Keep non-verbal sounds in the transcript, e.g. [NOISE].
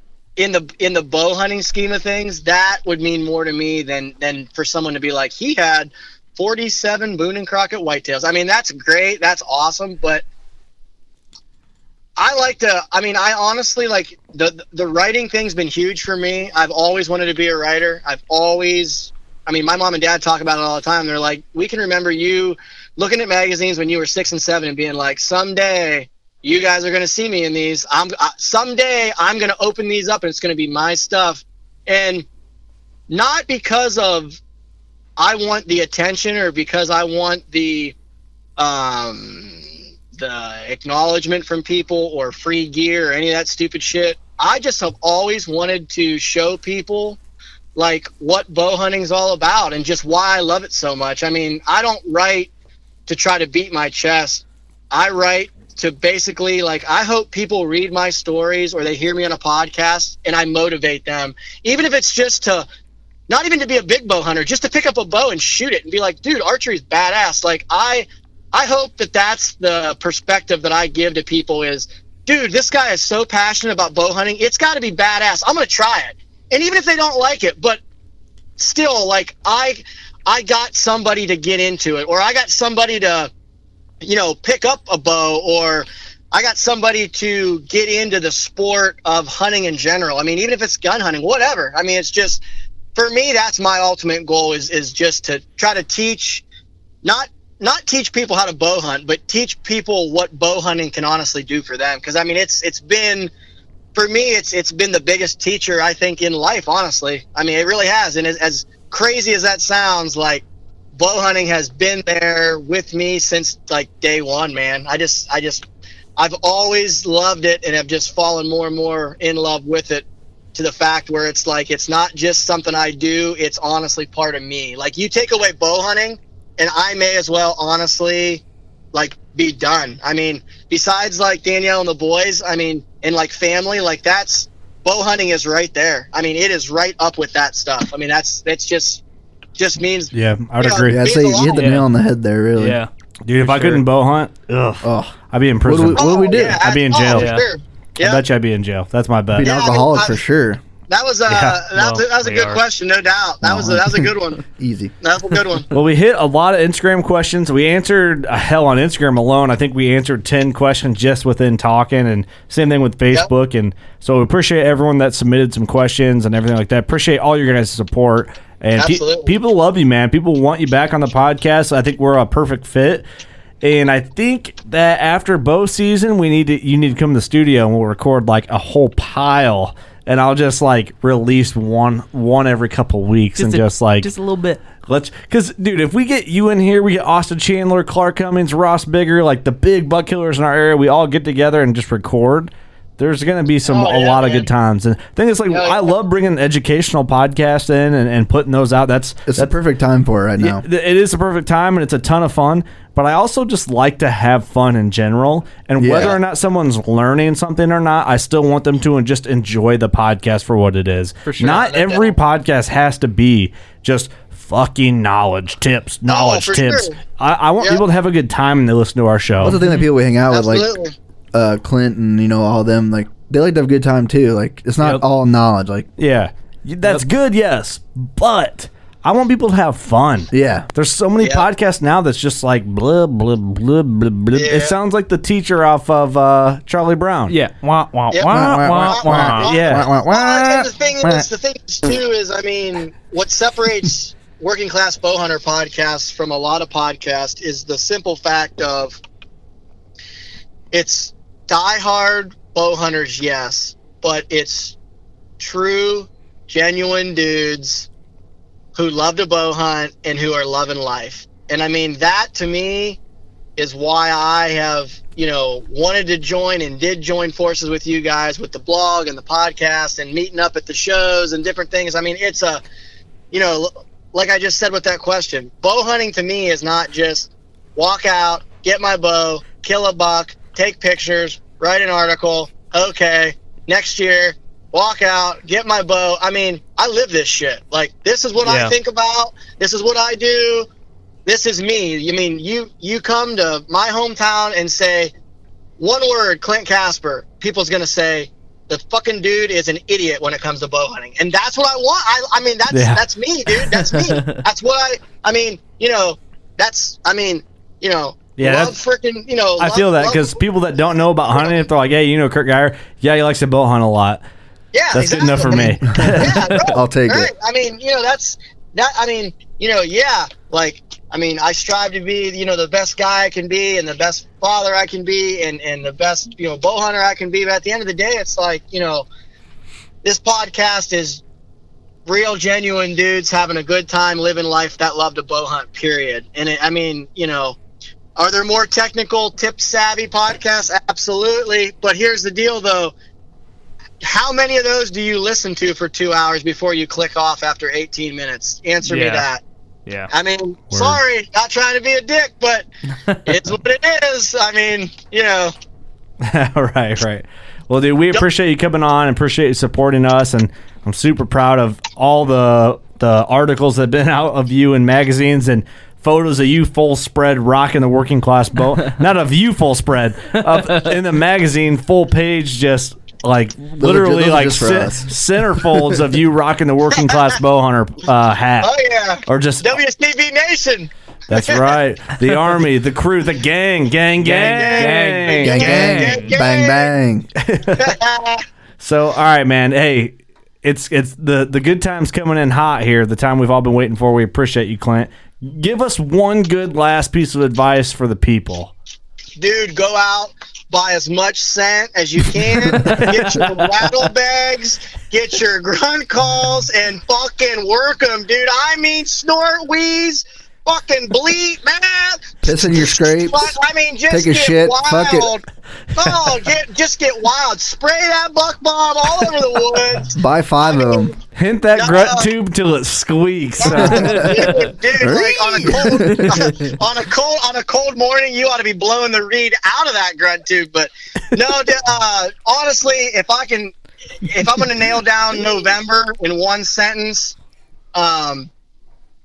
in the in the bow hunting scheme of things, that would mean more to me than than for someone to be like he had 47 Boone and Crockett whitetails. I mean, that's great, that's awesome, but I like to. I mean, I honestly like the the writing thing's been huge for me. I've always wanted to be a writer. I've always. I mean, my mom and dad talk about it all the time. They're like, we can remember you looking at magazines when you were six and seven and being like, someday you guys are going to see me in these. I'm someday I'm going to open these up and it's going to be my stuff. And not because of I want the attention or because I want the um the acknowledgement from people or free gear or any of that stupid shit. I just have always wanted to show people like what bow hunting's all about and just why I love it so much. I mean, I don't write to try to beat my chest. I write to basically like I hope people read my stories or they hear me on a podcast and I motivate them. Even if it's just to not even to be a big bow hunter, just to pick up a bow and shoot it and be like, dude, archery's badass. Like I I hope that that's the perspective that I give to people is, dude, this guy is so passionate about bow hunting. It's got to be badass. I'm going to try it. And even if they don't like it, but still like I I got somebody to get into it or I got somebody to you know, pick up a bow or I got somebody to get into the sport of hunting in general. I mean, even if it's gun hunting, whatever. I mean, it's just for me that's my ultimate goal is is just to try to teach not not teach people how to bow hunt, but teach people what bow hunting can honestly do for them. Because I mean, it's it's been for me, it's it's been the biggest teacher I think in life. Honestly, I mean, it really has. And as, as crazy as that sounds, like bow hunting has been there with me since like day one. Man, I just I just I've always loved it and have just fallen more and more in love with it to the fact where it's like it's not just something I do, it's honestly part of me. Like you take away bow hunting and I may as well honestly like be done. I mean, besides like Danielle and the boys, I mean, and like family, like that's bow hunting is right there. I mean, it is right up with that stuff. I mean, that's that's just just means Yeah, I would Yeah, agree. Yeah, I'd say you hit the nail on the head there, really. Yeah. Dude, if I sure. couldn't bow hunt, ugh, Oh, I'd be in what do prison. we, what do we oh, do? yeah, I'd be in oh, jail. for Yeah. sure. I bet you I'd be in jail. That's my bet. Be an Yeah, I mean, alcoholic for sure. That was uh Yeah, that, was, well, that was a good are. question, no doubt. That was a, that was a good one. [LAUGHS] Easy. That was a good one. [LAUGHS] Well, we hit a lot of Instagram questions. We answered uh, hell on Instagram alone. I think we answered ten questions just within talking, and same thing with Facebook. And so we appreciate everyone that submitted some questions and everything like that. Appreciate all your guys' support. And pe- Absolutely. people love you, man. People want you back on the podcast. I think we're a perfect fit. And I think that after bow season, we need to you need to come to the studio and we'll record like a whole pile and I'll just like release one one every couple weeks and a- just like just a little bit. Let's, because dude, if we get you in here, we get Austin Chandler, Clark Cummings, Ross Bigger, like the big buck killers in our area. We all get together and just record. There's gonna be some Oh, a yeah, lot of good times. And I think it's like Yeah, I yeah. love bringing educational podcasts in and, and putting those out. That's It's the perfect time for it right now. yeah, th- it is a perfect time and it's a ton of fun. But I also just like to have fun in general. And whether or not someone's learning something or not, I still want them to and just enjoy the podcast for what it is. For sure. Not every podcast has to be just fucking knowledge tips, knowledge for tips. sure. I, I want Yeah. people to have a good time and they listen to our show. That's the thing that people we hang out with, like uh, Clint and you know all them. Like they like to have a good time too. Like it's not Yep. all knowledge. Like yeah, Y- that's good. Yes, but I want people to have fun. yeah, There's so many Yeah. podcasts now that's just like blah blah blah blah blah. Yeah. It sounds like the teacher off of uh, Charlie Brown. Yeah. Wah, wah, Yep. wah, Wah, wah, wah, wah. wah. Yeah. Wah, wah, Well, wah. and the thing is, the thing is too is, I mean, what separates working class bow hunter podcasts from a lot of podcasts is the simple fact of it's diehard bow hunters, yes, but it's true, genuine dudes who love to bow hunt and who are loving life. And I mean, that to me is why I have, you know, wanted to join and did join forces with you guys with the blog and the podcast and meeting up at the shows and different things. I mean, it's a, you know, like I just said with that question, bow hunting to me is not just walk out, get my bow, kill a buck, take pictures, write an article. Okay, next year, walk out, get my bow. I mean, I live this shit. Like this is what Yeah. I think about. This is what I do. This is me. You mean you you come to my hometown and say one word, Clint Casper. People's gonna say the fucking dude is an idiot when it comes to bow hunting, and that's what I want. I I mean that's Yeah. that's me, dude. That's me. [LAUGHS] that's what I. I mean, you know, that's I mean, you know, Yeah, love freaking, you know. I love- feel that because people that don't know about hunting, if they're like, "Hey, you know Kurt Geyer? Yeah, he likes to bow hunt a lot." Yeah, That's good enough for exactly. me. [LAUGHS] yeah, [LAUGHS] right, I'll take right. it. I mean, you know, that's that. I mean, you know, yeah, like I mean, I strive to be, you know, the best guy I can be, and the best father I can be, and and the best, you know, bow hunter I can be. But at the end of the day, it's like, you know, this podcast is real, genuine dudes having a good time, living life that love to bow hunt. Period. And it, I mean, you know. Are there more technical, tip savvy podcasts? Absolutely. But here's the deal, though how many of those do you listen to for two hours before you click off after 18 minutes? Answer me that. Yeah. I mean, sorry, not trying to be a dick, but [LAUGHS] it's what it is. I mean, you know, [LAUGHS] right, right. Well, dude, we appreciate you coming on and appreciate you supporting us, and I'm super proud of all the the articles that have been [LAUGHS] out of you in magazines and photos of you full spread rocking the working class boat. Not of you full spread, of, in the magazine full page, just like literally are like just for [LAUGHS] centerfolds of you rocking the working class bow hunter uh, hat, oh yeah, or just WCB Nation. that's [LAUGHS] right, the army, the crew, the gang, gang, gang, gang, gang, gang, gang, bang, bang. [LAUGHS] So, all right, man. Hey, it's it's the the good times coming in hot here. The time we've all been waiting for. We appreciate you, Clint. Give us one good last piece of advice for the people. Dude, go out, buy as much scent as you can, get your [LAUGHS] rattle bags, get your grunt calls, and fucking work them, dude. I mean, snort, wheeze, fucking bleat, man. Piss in your scrapes. But, I mean, just Take a get shit, wild. fuck it. Oh, get just get wild. Spray that buck bomb all over the woods. [LAUGHS] Buy five of them. Hint that No. grunt tube till it squeaks. dude, dude, like on a cold [LAUGHS] on a cold on a cold morning, you ought to be blowing the reed out of that grunt tube. But no, uh, honestly, if I can, if I'm going to nail down November in one sentence, um,